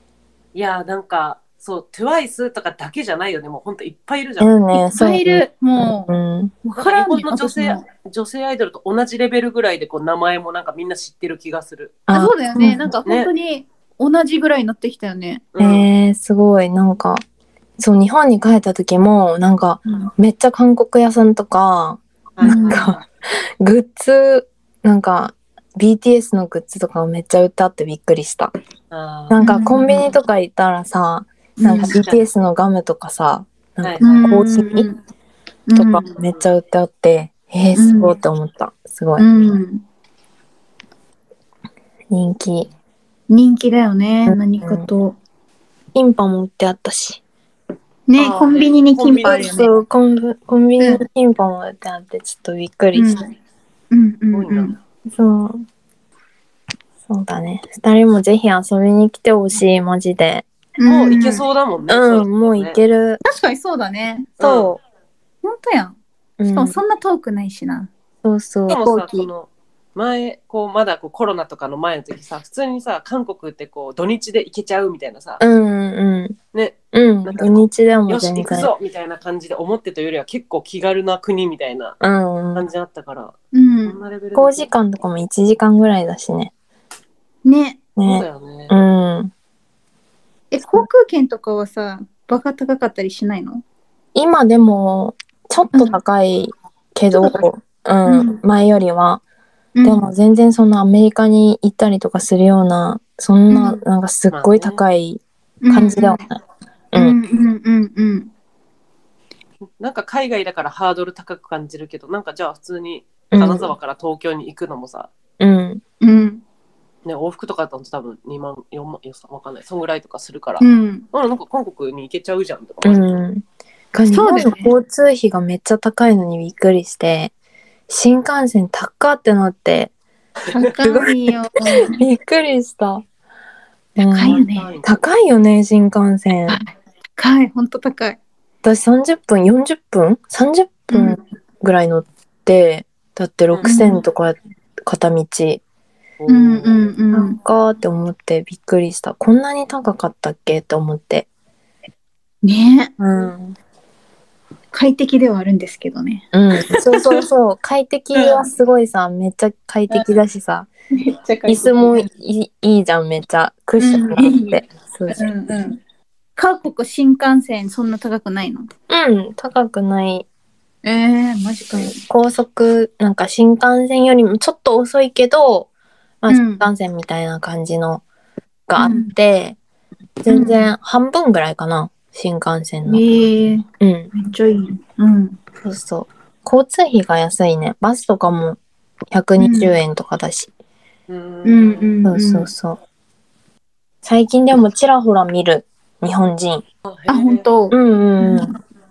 いやー、なんか、そう、TWICE とかだけじゃないよね。もうほんといっぱいいるじゃん。うんね、そう。いっぱいいる。もうう。ん。わからんね日本の女性私も女性アイドルと同じレベルぐらいで、こう、名前もなんかみんな知ってる気がする。あ、そうだよね。なんか。か本当に同じぐらいになってきたよね。うんえー、すごい。なんか、そう、日本に帰った時も、なんか、うんめっちゃ韓国屋さんとか、はいはいなんか、グッズ、なんか、BTS のグッズとかをめっちゃ売ってあってびっくりした。あーなんかコンビニとか行ったらさ、なんかうん BTS のガムとかさ、なんかうんコーヒーとかめっちゃ売ってあって、えー、すごいって思った。すごい。うんうん人気。人気だよね。うん何かと。キンパも売ってあったし。ねあ、ーコンビニにキンパあるよね。そう、コンビコンビニのキンパも売ってあって、ちょっとびっくりした。うんうすんごいなうん。そう。そうだね。二人もぜひ遊びに来てほしい、マジで。もういけうそうだもんね。うん、もういけるん。。確かにそうだね。そ本当やん。う。しかうもん、そんな遠くないしな。そうそうで。も飛行さ、機この前、こうまだこうコロナとかの前の時さ、普通にさ、韓国ってこう土日で行けちゃうみたいなさう、ん、うん。ね、うん、なんか土日でもよし、全行く然。ぞみたいな感じで思ってたよりは結構気軽な国みたいなうん、うん感じだったから、うこんん。なレベルで飛行時間とかも1時間ぐらいだしね。ね。そうね。だよねう。ん。え、航空券とかはさ、バカ高かったりしないの今でも、ちょっと高いけど、うんちょっうん、うん前よりは。ででも、全然そのアメリカに行ったりとかするような、そんな、うんなんかすっごい高い感じではない。ううん。うんんうんうんなんか海外だからハードル高く感じるけど、なんかじゃあ普通にうん。金沢から東京に行くのもさ、うん。うん。うんね、往復とかだと多分2万、4万、わかんない、そんぐらいとかするから、うん。あらなんか韓国に行けちゃうじゃんとかう思って、ん。日そう本だよのね交通費がめっちゃ高いのにびっくりして、新幹線高ってなって、高いよ。びっくりした。高いようんね。高いよね、新幹線。高い。ほんと高い。私30分40分30分ぐらい乗って、だって6,000とか片道、ううんうんんうなんん。かって思ってびっくりしたこんなに高かったっけって思って、ねうん、快適ではあるんですけどね。うん、そうそうそう快適はすごいさめっちゃ快適だしさめっちゃ快椅子もいいいいじゃんめっちゃクッションがあうんいっいて、そううそうんうん。韓国新幹線そんな高くないのうん高くないええマジかよ。高速なんか新幹線よりもちょっと遅いけど、まあ、うん新幹線みたいな感じのがあって、全然半分ぐらいかな新幹線の、うええんめっちゃいい。うん。そうそう交通費が安いねバスとかも120円とかだし、ううんんうん、そうそうそう、最近でもちらほら見る日本人あ、本。う当。んうん、うん、